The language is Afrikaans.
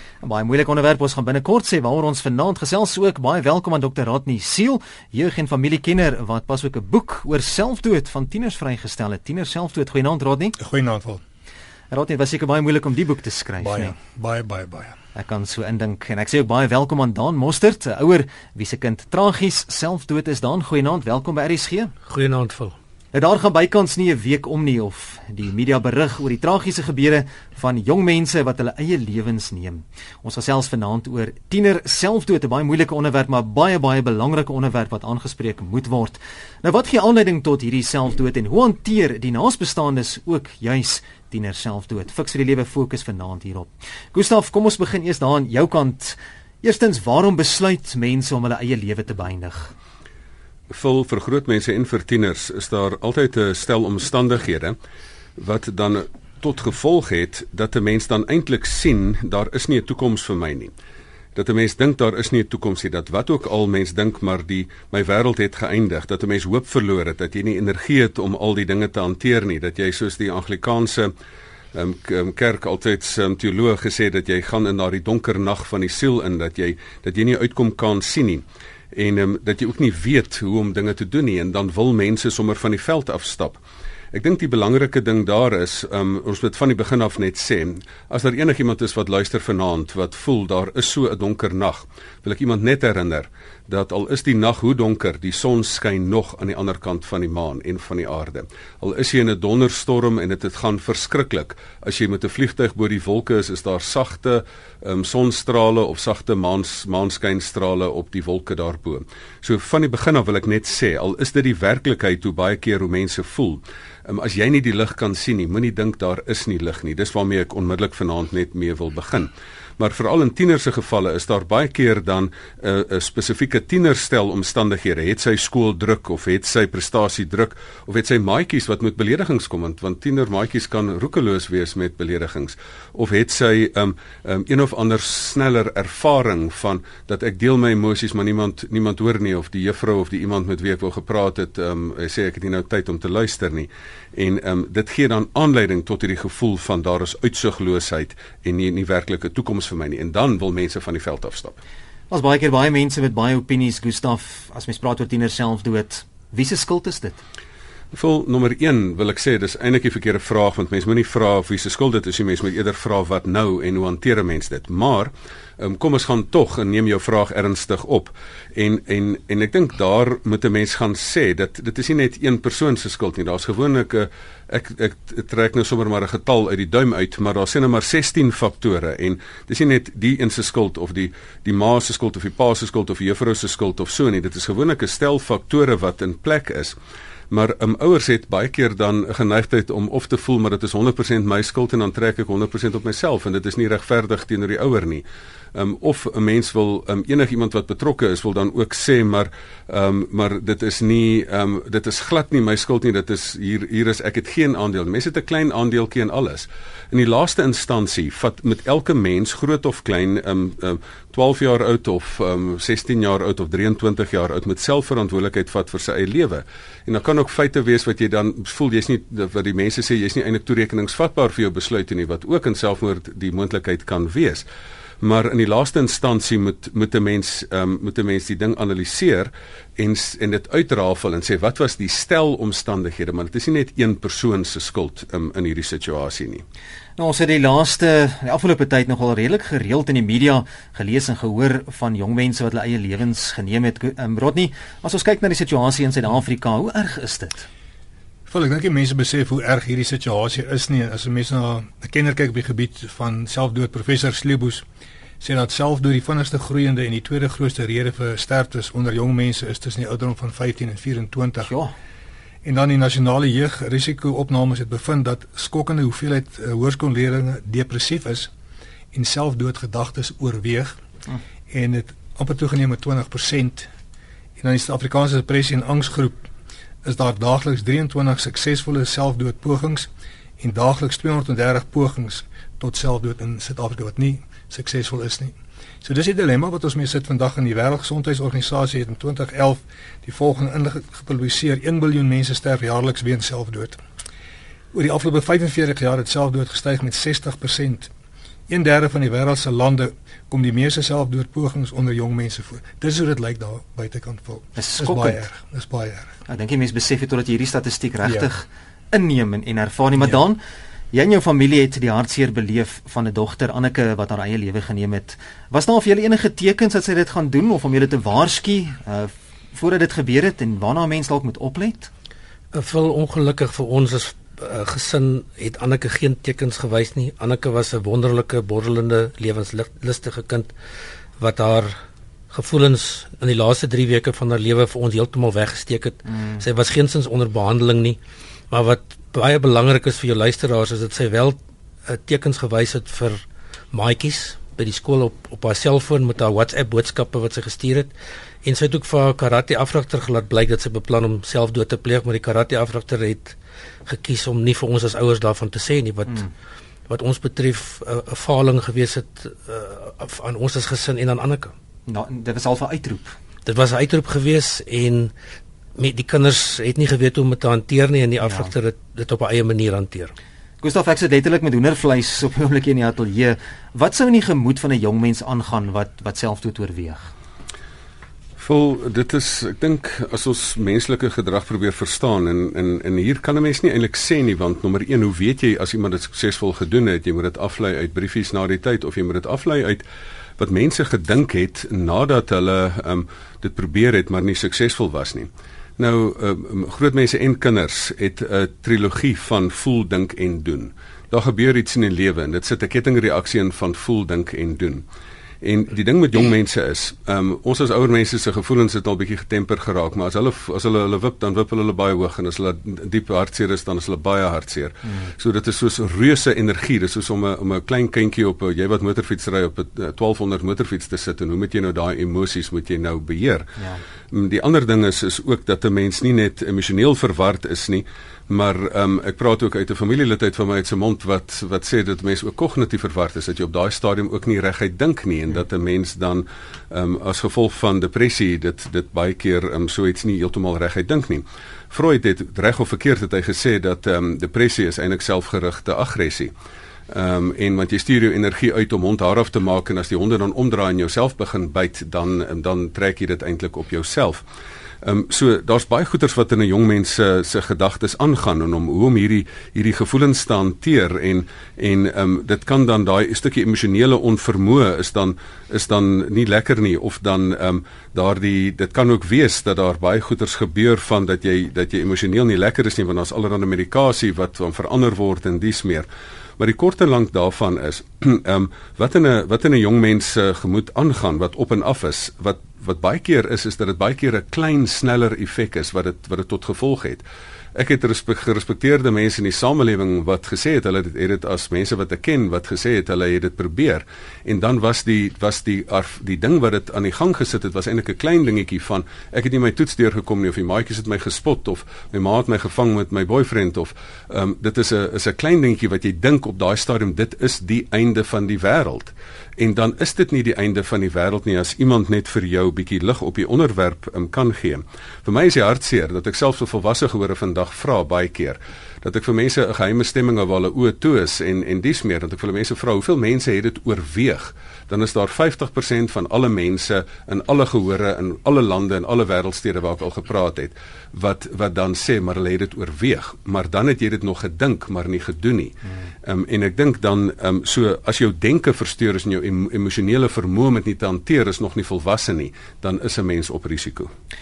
'n Baie moeilike onderwerp ons gaan binnekort sê waaroor ons vanaand gesels ook. Baie welkom aan Dr. Rodney Siel, jeug- en familiekenner wat pas ook 'n boek oor selfdood van tieners vrygestel het. Tieners selfdood. Goeienaand Rodney. Goeienaand Vol. Rodney, was seker baie moeilik om die boek te skryf, baie, nee. Baie baie baie. Ek kan so indink en ek sê ook baie welkom aan Daan Mostert, 'n ouer wie se kind tragies selfdood is. Daan, goeienaand, welkom by RSG. Goeienaand Vol. Nou daar gaan bykans nie 'n week om nie of die media berig oor die tragiese gebeure van jong mense wat hulle eie lewens neem. Ons gesels vanaand oor tiener selfdood, 'n baie moeilike onderwerp, maar baie baie belangrike onderwerp wat aangespreek moet word. Nou wat gee aanleiding tot hierdie selfdood en hoe hanteer die naasbestaandes ook juis tiener selfdood? Fiks vir die lewe fokus vanaand hierop. Gustaf, kom ons begin eers daar aan jou kant. Eerstens, waarom besluit mense om hulle eie lewe te beëindig? Vol vir groot mense en vir tieners is daar altyd 'n stel omstandighede wat dan tot gevolg het dat 'n mens dan eintlik sien daar is nie 'n toekoms vir my nie. Dat 'n mens dink daar is nie 'n toekoms nie, dat wat ook al mens dink maar die my wêreld het geëindig, dat 'n mens hoop verloor het, dat jy nie energie het om al die dinge te hanteer nie, dat jy soos die Anglikaanse um, kerk altyd um, teoloog gesê dat jy gaan in daardie donker nag van die siel in dat jy dat jy nie uitkom kan sien nie en um, dat jy ook nie weet hoe om dinge te doen nie en dan wil mense sommer van die veld afstap. Ek dink die belangrike ding daar is, um, ons moet van die begin af net sê, as daar enigiemand is wat luister vanaand wat voel daar is so 'n donker nag, wil ek iemand net herinner dat al is die nag hoe donker, die son skyn nog aan die ander kant van die maan en van die aarde. Al is jy in 'n donderstorm en dit het gaan verskriklik, as jy met 'n vliegtyg bo die wolke is, is daar sagte um, sonstrale of sagte maans maanskynstrale op die wolke daarbo. So van die begin af wil ek net sê, al is dit die werklikheid hoe baie keer hoe mense voel, um, as jy nie die lig kan sien nie, moenie dink daar is nie lig nie. Dis waarmee ek onmiddellik vanaand net mee wil begin maar veral in tieners se gevalle is daar baie keer dan 'n uh, 'n spesifieke tienerstel omstandighede. Het sy skool druk of het sy prestasie druk of het sy maatjies wat met beledigings kom? Want, want tiener maatjies kan roekeloos wees met beledigings. Of het sy um, um, een of ander sneller ervaring van dat ek deel my emosies maar niemand niemand hoor nie? Of die juffrou of die iemand met wie ek wou gepraat het um, sê ek het nie nou tyd om te luister nie en um, dit gee dan aanleiding tot hierdie gevoel van daar is uitsigloosheid en nie nie werklike toekoms vir my nie en dan wil mense van die veld afstap. Ons baie keer baie mense met baie opinies, Gustaf, as mens praat oor tieners selfdood, wie se skuld is dit? Vol nommer 1 wil ek sê dis eintlik 'n verkeerde vraag want mense moenie vra of wie se skuld dit is nie, mense moet eerder vra wat nou en hoe hanteer 'n mens dit. Maar um, kom ons gaan tog en neem jou vraag ernstig op. En en en ek dink daar moet 'n mens gaan sê dat dit is nie net een persoon se skuld nie. Daar's gewoonlik 'n ek, ek ek trek nou sommer maar 'n getal uit die duim uit, maar daar sien nou maar 16 faktore en dis nie net die een se skuld of die die ma se skuld of die pa se skuld of die juffrou se skuld of so nie. Dit is gewoonlik 'n stel faktore wat in plek is maar um, ouers het baie keer dan 'n geneigtheid om of te voel maar dit is 100% my skuld en dan trek ek 100% op myself en dit is nie regverdig teenoor die ouer nie. Um, of 'n mens wil um, enigiemand wat betrokke is wil dan ook sê maar um, maar dit is nie um, dit is glad nie my skuld nie dit is hier hier is ek het geen aandeel. Mense het 'n klein aandeeltjie in alles. In die laaste instansie vat met elke mens groot of klein um, um, 12 jaar oud of um, 16 jaar oud of 23 jaar oud met selfverantwoordelikheid vat vir sy eie lewe. En dan kan ook feite wees wat jy dan voel jy's nie wat die mense sê jy's nie eintlik toerekeningsvatbaar vir jou besluite nie wat ook in selfmoord die moontlikheid kan wees maar in die laaste instansie moet moet 'n mens ehm um, moet 'n mens die ding analiseer en en dit uitrafel en sê wat was die stel omstandighede maar dit is nie net een persoon se skuld um, in hierdie situasie nie. Nou ons het die laaste die afgelope tyd nogal redelik gereeld in die media gelees en gehoor van jong mense wat hulle eie lewens geneem het. Um, Rodney, as ons kyk na die situasie in Suid-Afrika, hoe erg is dit? Vol ek dink die mense besef hoe erg hierdie situasie is nie. As 'n mens na 'n kenner kyk op die gebied van selfdood, professor Sleeboes sê dat selfdood die vinnigste groeiende en die tweede grootste rede vir sterftes onder jong mense is tussen die ouderdom van 15 en 24. Ja. En dan die nasionale jeugrisiko-opnames het bevind dat skokkende hoeveelheid uh, hoërskoolleerders depressief is en selfdoodgedagtes oorweeg. Hm. En dit amper toegeneem met 20%. En dan die Suid-Afrikaanse depressie en angsgroep is daar daagliks 23 suksesvolle selfdoodpogings en daagliks 230 pogings tot selfdood in Suid-Afrika wat nie suksesvol is nie. So dis die dilemma wat ons mee sit vandag in die Wêreldgesondheidsorganisasie het in 2011 die volgende inligting gepubliseer: 1 miljard mense sterf jaarliks weens selfdood. Oor die afgelope 45 jaar het selfdood gestyg met 60%. 1/3 van die wêreld se lande kom die meeste selfdoodpogings onder jong mense voor. Dis hoe dit lyk daar buitekant vol. Dis baie erg. Dis baie erg. Ek dink die mense besef dit totdat jy hierdie statistiek regtig ja. inneem en, en ervaar nie, maar ja. dan Jy en jou familie het die hartseer beleef van 'n dogter Anneke wat haar eie lewe geneem het. Was daar of julle enige tekens dat sy dit gaan doen of om julle te waarsku uh, voordat dit gebeur het en waarna mense dalk moet oplet? Uh, Vol ongelukkig vir ons as uh, gesin het Anneke geen tekens gewys nie. Anneke was 'n wonderlike, borrelende, lewenslustige kind wat haar gevoelens in die laaste 3 weke van haar lewe vir ons heeltemal weggesteek het. Mm. Sy was geensins onder behandeling nie. Maar wat baie belangrik is vir jou luisteraars is dit sy wel uh, tekens gewys het vir maatjies by die skool op op haar selfoon met haar WhatsApp boodskappe wat sy gestuur het en sy het ook vir haar karate afrigter gelaat blyk dat sy beplan om selfdood te pleeg maar die karate afrigter het gekies om nie vir ons as ouers daarvan te sê nie wat hmm. wat ons betref eh, 'n uh, faling gewees het uh, aan ons as gesin en aan Anneke. Nou dit was al 'n uitroep. Dit was 'n uitroep gewees en met die kinders het nie geweet hoe om dit te hanteer nie en die afrigter ja. het dit op 'n eie manier hanteer. Gustav ek sit letterlik met hoendervleis op 'n oomblik in die ateljee. Wat sou in die gemoed van 'n jong mens aangaan wat wat selfdood oorweeg? Vol dit is ek dink as ons menslike gedrag probeer verstaan en en en hier kan 'n mens nie eintlik sê nie want nommer 1 hoe weet jy as iemand dit suksesvol gedoen het jy moet dit aflei uit briefies na die tyd of jy moet dit aflei uit wat mense gedink het nadat hulle um, dit probeer het maar nie suksesvol was nie. Nou uh, groot mense en kinders het 'n trilogie van voel, dink en doen. Daar gebeur iets in die lewe en dit sit 'n kettingreaksie in van voel, dink en doen. En die ding met jong mense is, um, ons as ouer mense se gevoelens het al bietjie getemper geraak, maar as hulle as hulle hulle wip, dan wip hulle baie hoog en as hulle diep hartseer is, dan is hulle baie hartseer. Mm. So dit is soos reuse energie, dis soos om 'n om 'n klein kindjie op 'n jy wat motorfiets ry op 'n 1200 motorfiets te sit en hoe moet jy nou daai emosies moet jy nou beheer? Ja. Mm, die ander ding is is ook dat 'n mens nie net emosioneel verward is nie, maar um, ek praat ook uit 'n familielid uit van my uit se mond wat wat sê dat mense ook kognitief verward is dat jy op daai stadium ook nie reguit dink nie en dat 'n mens dan um, as gevolg van depressie dit dit baie keer um, so iets nie heeltemal reguit dink nie. Freud het reg of verkeerd het hy gesê dat um, depressie is eintlik selfgerigte aggressie. Ehm um, en want jy stuur jou energie uit om hond haar af te maak en as die honde dan omdraai en jouself begin byt dan dan trek jy dit eintlik op jouself. Ehm um, so daar's baie goeters wat in 'n jong mens se se gedagtes aangaan en om hoe om hierdie hierdie gevoelens te hanteer en en ehm um, dit kan dan daai stukkie emosionele onvermoë is dan is dan nie lekker nie of dan ehm um, daardie dit kan ook wees dat daar baie goeters gebeur van dat jy dat jy emosioneel nie lekker is nie want daar's allerlei medikasie wat van verander word en dis meer. Maar die kort en lank daarvan is ehm um, wat in 'n wat in 'n jong mens se gemoed aangaan wat op en af is wat wat baie keer is is dat dit baie keer 'n klein sneller effek is wat dit wat dit tot gevolg het. Ek het respek, gerespekteerde mense in die samelewing wat gesê het hulle het dit as mense wat ek ken wat gesê het hulle het dit probeer. En dan was die was die arf, die ding wat dit aan die gang gesit het was eintlik 'n klein dingetjie van ek het nie my toets deurgekom nie of die maatjies het my gespot of my ma het my gevang met my boyfriend of um, dit is 'n is 'n klein dingetjie wat jy dink op daai stadium dit is die einde van die wêreld en dan is dit nie die einde van die wêreld nie as iemand net vir jou 'n bietjie lig op die onderwerp um, kan gee. Vir my is dit hartseer dat ek self so volwasse geworde vandag vra baie keer dat ek vir mense 'n geheime stemming of hulle oë toe is en en dis meer dat ek vir mense vra hoeveel mense het dit oorweeg dan is daar 50% van alle mense in alle gehore in alle lande en alle wêreldstede waar ek al gepraat het wat wat dan sê maar hulle het dit oorweeg maar dan het jy dit nog gedink maar nie gedoen nie. Ehm um, en ek dink dan ehm um, so as jou denke versteur is en jou emosionele vermoë met nie te hanteer is nog nie volwasse nie dan is 'n mens op risiko.